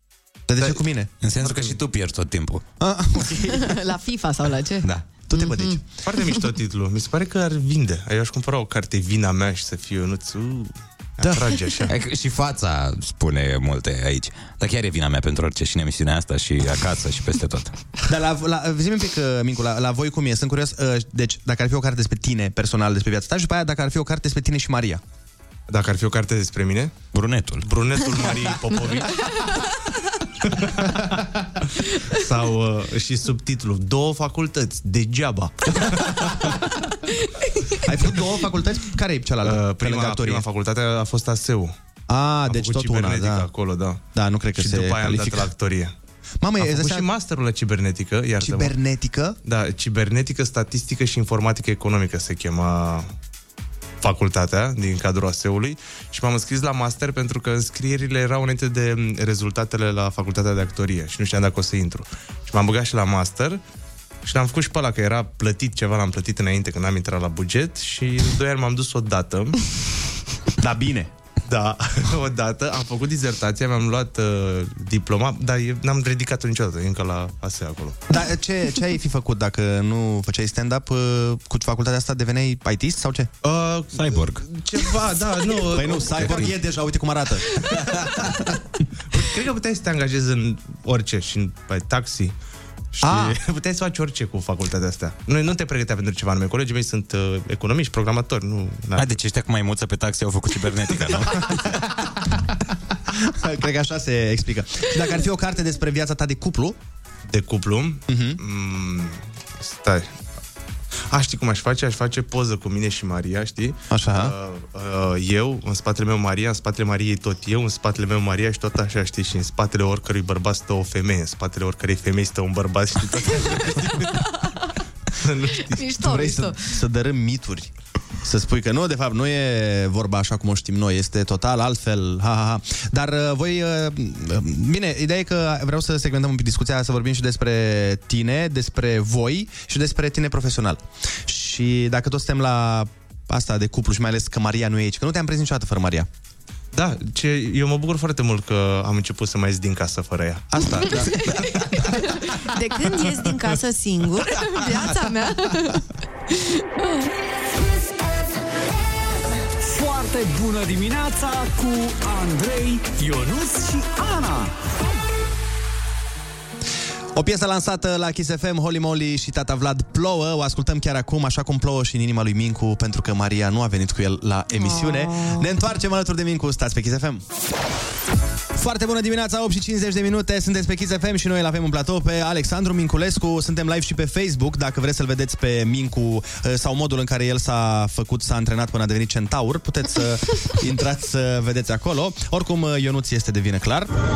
Dar de ce cu mine? În sensul că și tu pierzi tot timpul. Ah, La FIFA sau la ce? Da. Tu te bădeci. Foarte mișto titlu. Mi se pare că ar vinde. Eu aș cumpăra o carte vina mea și să fiu Ionuț. Uh, da. Atrage așa. Adică Și fața spune multe aici. Dar chiar e vina mea pentru orice și în emisiunea asta și acasă și peste tot. Dar la, la, zi un pic, uh, Mincu, la, la, voi cum e? Sunt curios. Uh, Deci, dacă ar fi o carte despre tine personal, despre viața ta și după aia dacă ar fi o carte despre tine și Maria. Dacă ar fi o carte despre mine? Brunetul. Brunetul Mariei Popovici. Sau uh, și subtitlu Două facultăți, degeaba Ai făcut două facultăți? Care e cealaltă? uh, prima, actorie. prima facultate a fost ASEU A, Am deci făcut tot una, cibernetică da. acolo, da. Da, nu cred că și se după aia am califică. dat la actorie. Mamă, am e făcut zăsea- și masterul la cibernetică, iar Cibernetică? Da, cibernetică, statistică și informatică economică se chema facultatea din cadrul ASEului și m-am înscris la master pentru că înscrierile erau înainte de m, rezultatele la facultatea de actorie și nu știam dacă o să intru. Și m-am băgat și la master și l-am făcut și pe ăla, că era plătit ceva, l-am plătit înainte când am intrat la buget și în doi ani m-am dus o dată. Da, bine. Da, odată am făcut dizertația, mi-am luat uh, diploma, dar e- n-am ridicat-o niciodată, e încă la ASE acolo. Dar uh, ce, ce ai fi făcut dacă nu făceai stand-up? uh, Cu facultatea asta deveneai it sau ce? Uh, Cyborg. Ceva, da, nu... Păi nu, cyborg e deja, uite cum arată. Cred că puteai să te angajezi în orice și în pe taxi. Și Ah. puteai să faci orice cu facultatea asta. Noi nu te pregătea pentru ceva anume. Colegii mei sunt uh, economiști, programatori. Nu, Hai, deci ăștia cu maimuță pe taxi au făcut cibernetică, nu? Cred că așa se explică. Și dacă ar fi o carte despre viața ta de cuplu, De cuplu? Mm-hmm. Mm, stai. A, știi cum aș face? Aș face poză cu mine și Maria, știi? Așa. Uh, uh, eu, în spatele meu Maria, în spatele Mariei tot eu, în spatele meu Maria și tot așa, știi? Și în spatele oricărui bărbat stă o femeie, în spatele oricărei femei stă un bărbat, știi? Tot nu Нали? știi. Mișto, Vrei mișto. Să, să dărâm mituri. Să spui că nu, de fapt, nu e vorba așa cum o știm noi, este total altfel, ha, ha, ha. Dar uh, voi, uh, bine, ideea e că vreau să segmentăm un pic discuția, să vorbim și despre tine, despre voi și despre tine profesional. Și dacă tot suntem la asta de cuplu și mai ales că Maria nu e aici, că nu te-am prins niciodată fără Maria. Da, ce, eu mă bucur foarte mult că am început să mai ies din casă fără ea. Asta, da. De când ies din casă singur, viața mea... Foarte bună dimineața cu Andrei, Ionus și Ana. O piesă lansată la Kiss FM, Holy Moly și Tata Vlad plouă. O ascultăm chiar acum, așa cum plouă și în inima lui Mincu, pentru că Maria nu a venit cu el la emisiune. Ne întoarcem alături de Mincu, stați pe Kiss FM. Foarte bună dimineața, 8 și 50 de minute, sunteți pe Kiss FM și noi îl avem în platou pe Alexandru Minculescu. Suntem live și pe Facebook, dacă vreți să-l vedeți pe Mincu eh, sau modul în care el s-a făcut, s-a antrenat până a devenit centaur, puteți să intrați să vedeți acolo. Oricum, eh, Ionuț este de vină clar.